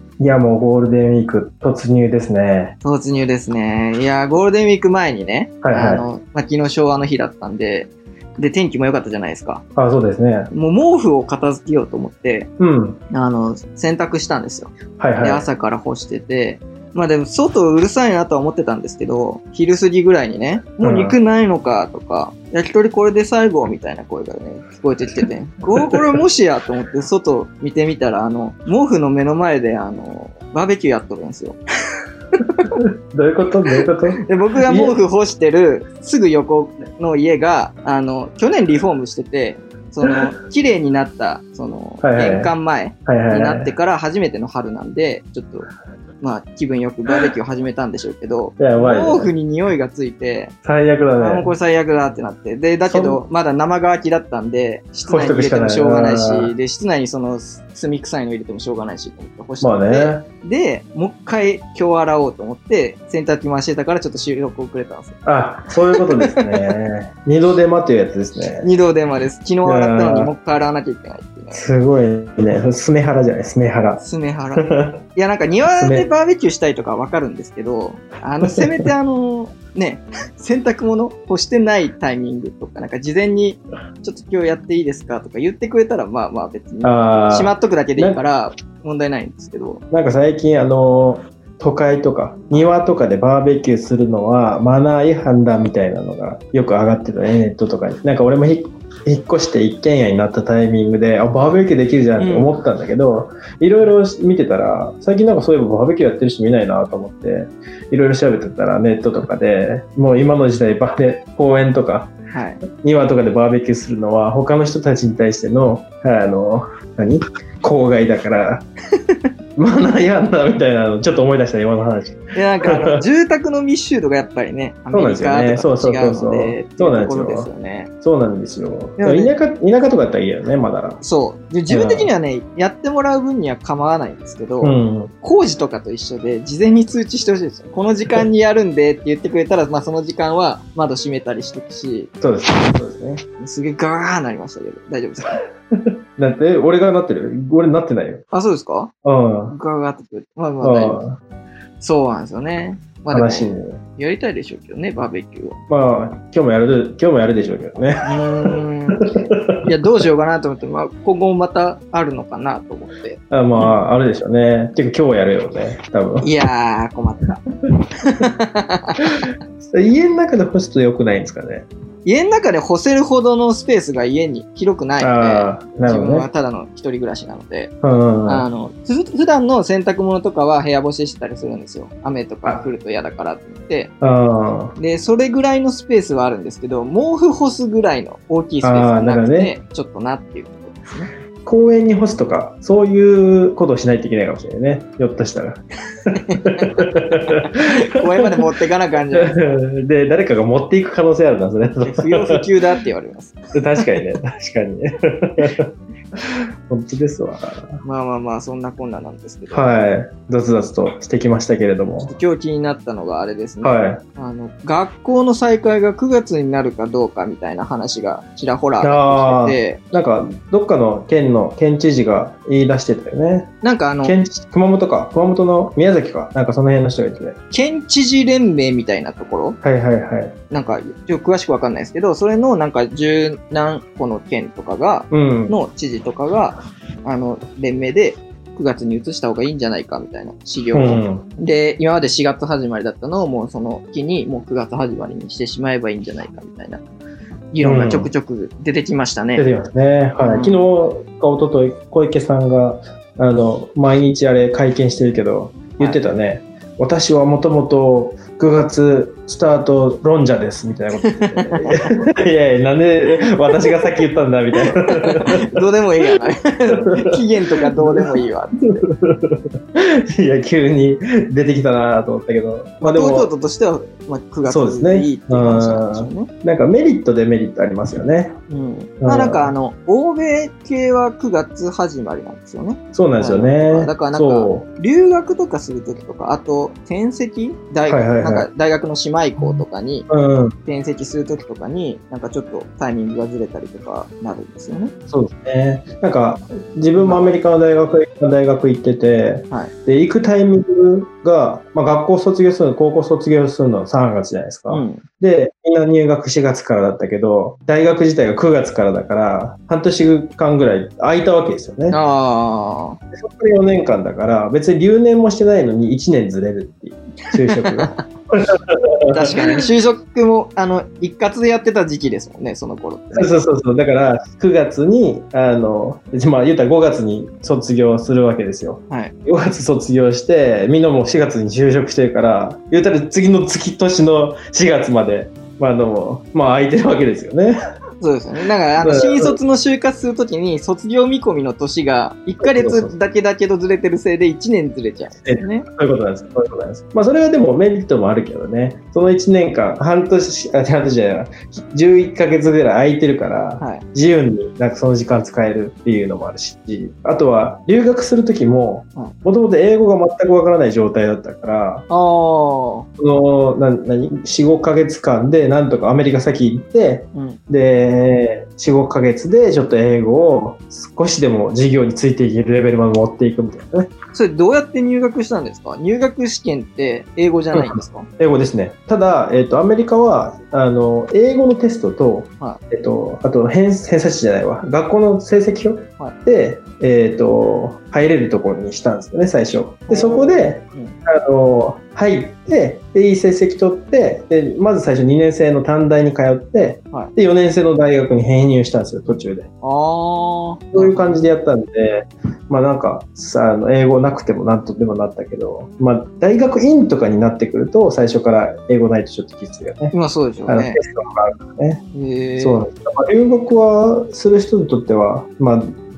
いや、もうゴールデンウィーク突入ですね。突入ですね。いやー、ゴールデンウィーク前にね、はいはいあの、まあ、昨日昭和の日だったんで、で、天気も良かったじゃないですか。あ、そうですね。もう毛布を片付けようと思って、うん。あの、洗濯したんですよ。はいはい。で、朝から干してて、まあでも、外うるさいなとは思ってたんですけど、昼過ぎぐらいにね、もう肉ないのかとか、焼き鳥これで最後みたいな声がね、聞こえてきて て、おーこれもしやと思って外見てみたら、あの、毛布の目の前で、あの、バーベキューやっとるんですよ。どういうことどういう ことで、僕が毛布干してるすぐ横の家が、あの、去年リフォームしてて、そ の、綺麗になった、その、はいはい玄関前はいはい、はい。になってから初めての春なんで、ちょっと、まあ、気分よくバーベキューを始めたんでしょうけど、いや、やばいよ毛布に匂いがついて、最悪あだもねうこ。れ最悪だってなって。で、だけど、まだ生乾きだったんで、室内に入れてもしょうがない干しとくしかないし、で、室内にその、炭臭いの入れてもしょうがないし、と思って干してまあて、ね。で、もう一回今日洗おうと思って、洗濯機回してたからちょっと収録遅れたんですよ。あ、そういうことです ね。二度手間というやつですね。二度手間です。昨日洗ったのいやーにもう一回洗わなきゃいけないっていうね。すごいね。スメハラじゃない、スメハラ。スネハラ。いや、なんか庭でバーベキューしたいとかわかるんですけど、あの、せめてあの、ね、洗濯物干してないタイミングとか、なんか事前に、ちょっと今日やっていいですかとか言ってくれたら、まあまあ別に、しあまあ。っとくだけでいいから、問題ないんですけど、なんか最近、あの、都会とか庭とかでバーベキューするのはマナー違反だみたいなのがよく上がってたね、ネットとかに。なんか俺もひ引っ越して一軒家になったタイミングで、あ、バーベキューできるじゃんって思ったんだけど、いろいろ見てたら、最近なんかそういえばバーベキューやってる人見ないなと思って、いろいろ調べてたらネットとかで、もう今の時代バーで公園とかはい。庭とかでバーベキューするのは他の人たちに対してのあの何公害だから マナー違反だみたいなのちょっと思い出した今の話で、なんかあの、住宅の密集度がやっぱりね、アメリカとかと違うので、っていそうなんうですとよころですよね。そうなんですよでもね田舎田舎とかだったらいいよねまだそう。で、自分的にはね、やってもらう分には構わないんですけど、うん工事とかと一緒で、事前に通知してほしいですよ。この時間にやるんでって言ってくれたら、まあその時間は窓閉めたりしとくし、そうですねそうですねすげえガーなりましたけど、大丈夫ですかだって俺がなってる俺なってないよあ、そうですかうんガーガーってくれて。まあまあ大丈夫。うんそうなんですよね。まあで悲しいも、ねやりたいでしょうけどね、バーベキューまあ今日もやる今日もやるでしょうけどねは。うーん。いや、どうしようかなと思って、まあ今後もまたあるのかなと思って。あまああるでしょうねていうか今日はやるよね多分いやー、困った。家の中で干すと良くないんですかね家の中で干せるほどのスペースが家に広くないので、ああな自るほ分どはねただの一人暮らしなので、うんあのふ普段の洗濯物とかは部屋干ししてたりするんですよ。雨とか降ると嫌だからって言って。あで、それぐらいのスペースはあるんですけど、毛布干すぐらいの大きいスペースがなくて、あーなるちょっとなっていうことですね。あ公園に干すとかそういうことをしないといけないかもしれないねよっと したら公園まで持っていかな感じ ゃないでで誰かが持っていく可能性あるなそれすか。不要不急だって言われます。確かにね確かにね本当ですわまあまあまあ、そんなこんななんですけど。はい雑々としてきましたけれども今日気になったのがあれですね、はいあの学校の再開が9月になるかどうかみたいな話がちらほらあ出ーてきてなんかどっかの県の県知事が言い出してたよねてなんかあの県知熊本か熊本の宮崎かなんかその辺の人が言ってて県知事連盟みたいなところはいはいはいなんか、ちょっと詳しくわかんないですけど、それのなんか十何個の県とかが、うんの知事とかが、あの、連名で9月に移した方がいいんじゃないかみたいな資料うを、ん、で、今まで4月始まりだったのをもうその期にもう9月始まりにしてしまえばいいんじゃないかみたいな議論がちょくちょく出てきましたね。出てますね、はいうん昨日か一昨日小池さんがあの毎日あれ会見してるけど言ってたね、私はもともと9月スタート論者ですみたいなこと言って ていやいやなんで私が先言ったんだみたいなどうでもいい やな。期限とかどうでもいいわ。いや急に出てきたなと思ったけどまあで東京も都としては、まあ、9そうで月すねでいいっていう話なんでしょうね。なんかメリットデメリットありますよねうん、まあなんかあの、欧米系は9月始まりなんですよね。そうなんですよねあだからなんかそ留学とかするときとか、あと、転籍大,、はいはいはいなんか大学の姉妹ない子とかに、うんうん、転籍するときとかに、なんかちょっとタイミングがずれたりとかなるんですよね。そうですね。なんか、自分もアメリカの大学、大学行ってて、はいで、行くタイミングが、まあ、学校卒業するの、高校卒業するの3月じゃないですか。うん。で、みんな入学4月からだったけど、大学自体が9月からだから、半年間ぐらい空いたわけですよね。ああ、でそこから4年間だから、別に留年もしてないのに1年ずれるっていう、就職が。確かに。就職も、あの、一括でやってた時期ですもんね、その頃って。そうそうそうそう。だから、9月に、あの、まあ、言うたら5月に卒業するわけですよ。はい。 5月卒業して、みんなもう4月に就職してるから、言うたら次の月年の4月まで、まあ、あの、まあ、空いてるわけですよね。そうですよね。だから、あのうん新卒の就活するときに、卒業見込みの年が、1ヶ月だけだけどずれてるせいで1年ずれちゃうんですよね。そういうことなんです。そういうことなんです。まあ、それはでもメリットもあるけどね、その1年間、半年、あ、半年じゃない、11ヶ月ぐらい空いてるから、はい。自由になんかその時間使えるっていうのもあるし、あとは留学する時もうん、もともと英語が全くわからない状態だったから、ああ、その、な、なに、4、5ヶ月間でなんとかアメリカ先行って、うん。で、4、5ヶ月でちょっと英語を少しでも授業についていけるレベルまで持っていくみたいなね。それどうやって入学したんですか入学試験って英語じゃないんですか、英語ですね。ただ、えっ、と、アメリカは、あの、英語のテストと、はえっ、と、あと偏、偏差値じゃないわ。学校の成績表、はで、えっ、と、入れるところにしたんですよね、最初。おーで、そこで、うんあの、入って、で、いい成績取って、で、まず最初2年生の短大に通って、はいで、4年生の大学に編入したんですよ、途中で。ああ。そういう感じでやったんで、まあなんか、さあの英語なくてもなんとでもなったけど、まあ大学院とかになってくると、最初から英語ないとちょっときついよね。今そうでしょあうのねテ。ストがあるからね。へえそうなんです。まあ留学はする人にとっては、まあ